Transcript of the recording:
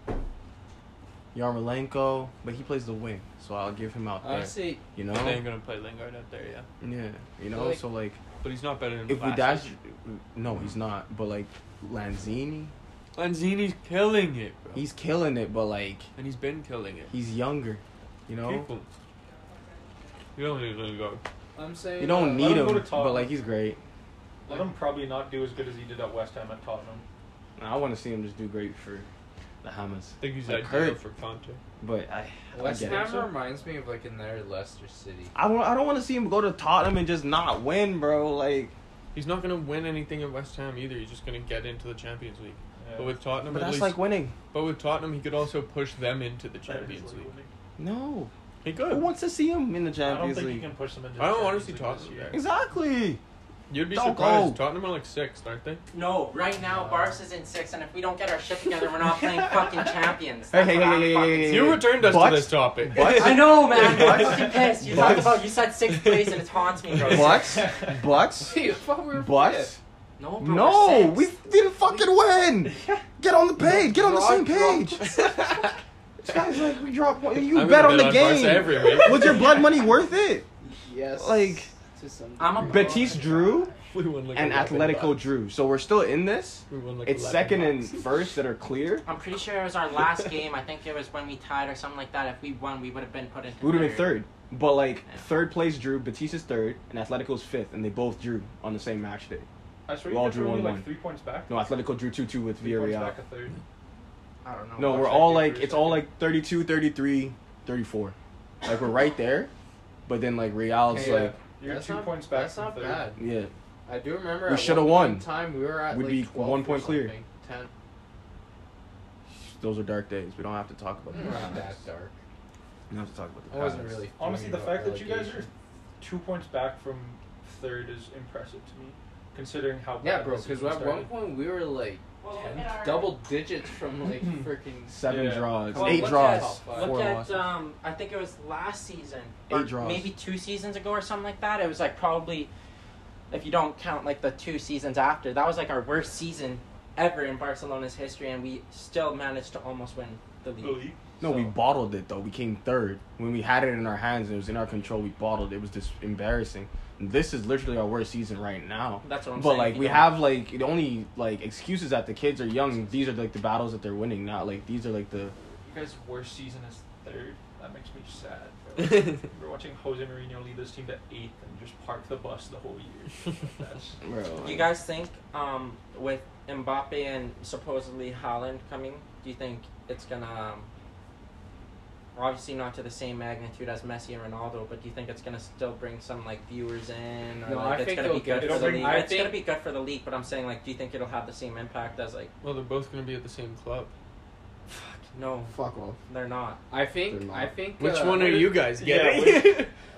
Yarmolenko, but he plays the wing, so I'll give him out there. Honestly, You But They ain't know. gonna play Lingard out there, yeah. Yeah. You know. Like- so like, But he's not better than if we Vlasic. dash, no, he's not. But like Lanzini, Lanzini's killing it, bro. He's killing it, but like and he's been killing it. he's younger, you know. People. You don't need to go. I'm saying You don't Let need him, him go to but Tottenham. like he's great. Let him probably not do as good as he did at West Ham and Tottenham. I want to see him just do great for the Hammers, I think he's Like ideal Kurt. for Conte. but I West I get it. Ham reminds me of like in their Leicester City. I don't, I don't want to see him go to Tottenham and just not win, bro. Like, He's not gonna win anything at West Ham either. He's just gonna get into the Champions League. Yeah. But with Tottenham, but at that's least, like winning. but with Tottenham, he could also push them into the That is Champions what League. he would do. No, He who could. wants to see him in the I don't Champions think you League? can push them into. I the don't wanna Champions see League Tottenham this back. year. Exactly. You'd be Don't surprised. go. Tottenham are like sixth, aren't they? No, right now Barca's in six, and if we don't get our shit together, we're not playing fucking champions. Hey, That's hey, what hey, I'm hey, fucking hey, hey, You returned us But- to this topic. but- I know, man. I'm fucking pissed. You talked But- about you said sixth place, and it haunts me, bro. But, but, See, I thought we were but, fifth. No, bro, we're no, we sixth. didn't fucking win. Get on the page. Get on the same page. This guy's like, we dropped one. You I'm bet gonna on the Barca game. every week. Was your blood money worth it? Yes. Like, to some I'm a degree. Betis drew we won like and 11 Atletico bucks. drew, so we're still in this. We won like It's 11 second and bucks. first that are clear. I'm pretty sure it was our last game. I think it was when we tied or something like that. If we won, we would have been put into. We would have been third. But like Yeah. third place drew, Batista's third, and Atletico's fifth, and they both drew on the same match day. I swear We you all guys drew were only one-one. like three points back. No, Atletico drew two two with Three points Villarreal. back a third. I don't know. No, we're Looks all like they like drew it's all second. like 32, 33, 34. Like we're right there, but then like Real's Hey, like You're That's two not- points back. That's from not third. bad. yeah. I do remember. We at shoulda one point won. in Time we were at We'd like be 12 one or point clear. something, Ten. Those are dark days. We don't have to talk about Not them. Mm. that dark. We don't have to talk about I the wasn't past. really. Honestly, thinking the about fact that you guys are relegation. two points back from third is impressive to me, considering how bad. Yeah, bro. this Because season at one started. point we were like ten, double digits from like Hmm. freaking seven Yeah. draws, Come on, eight look draws, at- four Look at losses. um, I think it was last season, Eight or draws. maybe two seasons ago or something like that. It was like probably, if you don't count like the two seasons after, that was like our worst season ever in Barcelona's history, and we still managed to almost win the The league. league. No, we So- bottled it though. We came third when we had it in our hands and it was in our control. We bottled it. It was just embarrassing. This is literally our worst season right now. That's what I'm But saying. like You we don't- have like the only like excuses that the kids are young. These are like the battles that they're winning. Not like these are like the You guys' worst season is third. That makes me sad. Bro. we're watching Jose Mourinho lead this team to eighth and just park the bus the whole year. That's bro. Do you like- guys think um, with Mbappe and supposedly Holland coming, do you think it's gonna um, obviously not to the same magnitude as Messi and Ronaldo, but do you think it's gonna still bring some like viewers in, or No, like I it's think gonna be it'll get- good it'll for the bring- league? I it's gonna think- be good for the league, but I'm saying like, do you think it'll have the same impact as like? Well, they're both gonna be at the same club. Fuck, no, Fuck off. they're not. I They're think. not. I think. Which uh, one are you guys getting? Yeah,